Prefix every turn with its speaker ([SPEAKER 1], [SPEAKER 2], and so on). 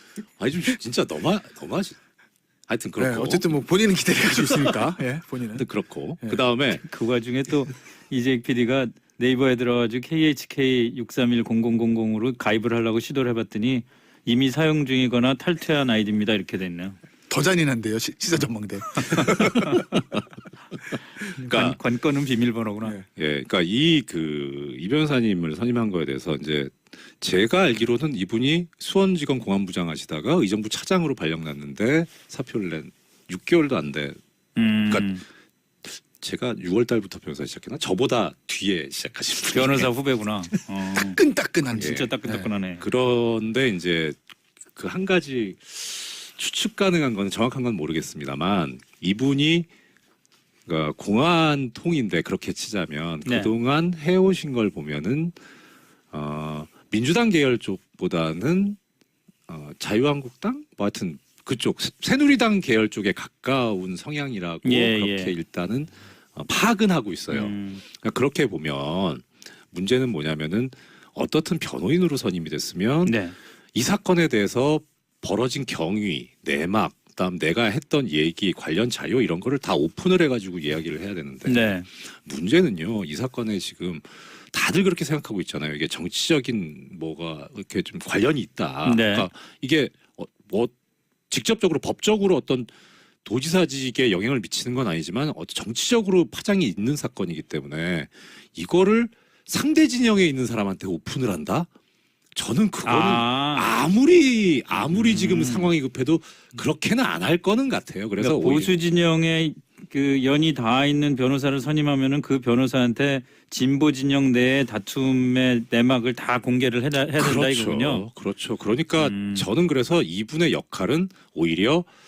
[SPEAKER 1] 아니 좀 진짜 너무 너무 하여튼
[SPEAKER 2] 네,
[SPEAKER 1] 그렇고
[SPEAKER 2] 어쨌든 뭐 본인은 기대를 가지고 있으니까. 예, 본인은.
[SPEAKER 1] 그렇고
[SPEAKER 2] 예.
[SPEAKER 1] 그 다음에
[SPEAKER 3] 그 와중에 또 이재익 PD가 네이버에 들어가지고 KHK 6310000으로 가입을 하려고 시도를 해봤더니 이미 사용 중이거나 탈퇴한 아이디입니다 이렇게 돼 있네요.
[SPEAKER 2] 더 잔인한데요. 시, 시사 전망대.
[SPEAKER 1] 그러니까
[SPEAKER 3] 관, 관건은 비밀번호구나.
[SPEAKER 2] 네.
[SPEAKER 1] 예, 그러니까 이 그 이 변호사님을 선임한 거에 대해서 이제 제가 알기로는 이분이 수원지검 공안부장 하시다가 의정부 차장으로 발령났는데 사표를 낸 6개월도 안 돼.
[SPEAKER 3] 음,
[SPEAKER 1] 그러니까 제가 6월 달부터 변호사 시작했나? 저보다 뒤에 시작하신 분이
[SPEAKER 3] 변호사 후배구나. 어,
[SPEAKER 2] 따끈따끈한
[SPEAKER 3] 진짜
[SPEAKER 1] 예.
[SPEAKER 3] 따끈따끈하네.
[SPEAKER 1] 그런데 이제 그 한 가지 추측 가능한 건 정확한 건 모르겠습니다만 이분이 그러니까 공안 통인데 그렇게 치자면
[SPEAKER 3] 네.
[SPEAKER 1] 그동안 해오신 걸 보면은 어 민주당 계열 쪽보다는 어 자유한국당 뭐 하여튼 그쪽 새- 새누리당 계열 쪽에 가까운 성향이라고
[SPEAKER 3] 예,
[SPEAKER 1] 그렇게
[SPEAKER 3] 예.
[SPEAKER 1] 일단은 어, 파악은 하고 있어요.
[SPEAKER 3] 음,
[SPEAKER 1] 그러니까 그렇게 보면 문제는 뭐냐면은 어떻든 변호인으로 선임이 됐으면
[SPEAKER 3] 네.
[SPEAKER 1] 이 사건에 대해서 벌어진 경위, 내막, 그다음 내가 했던 얘기, 관련 자료 이런 거를 다 오픈을 해가지고 이야기를 해야 되는데
[SPEAKER 3] 네.
[SPEAKER 1] 문제는요 이 사건에 지금 다들 그렇게 생각하고 있잖아요. 이게 정치적인 뭐가 이렇게 좀 관련이 있다.
[SPEAKER 3] 네.
[SPEAKER 1] 그러니까 이게 어, 뭐 직접적으로 법적으로 어떤 도지사직에 영향을 미치는 건 아니지만 어, 정치적으로 파장이 있는 사건이기 때문에 이거를 상대 진영에 있는 사람한테 오픈을 한다? 저는 그거는
[SPEAKER 3] 아,
[SPEAKER 1] 아, 무리 아무리 지금
[SPEAKER 3] 음.
[SPEAKER 1] 상황이 급해도 그렇게는 안 할 거는 같아요. 그래서
[SPEAKER 3] 그러니까
[SPEAKER 1] 오히려-
[SPEAKER 3] 보수 진영에 그 연이 닿아 있는 변호사를 선임하면은 그 변호사한테 진보 진영 내의 다툼의 내막을 다 공개를 해야, 해야 된다 이거군요.
[SPEAKER 1] 그렇죠. 그러니까
[SPEAKER 3] 음.
[SPEAKER 1] 저는 그래서 이분의 역할은 오히려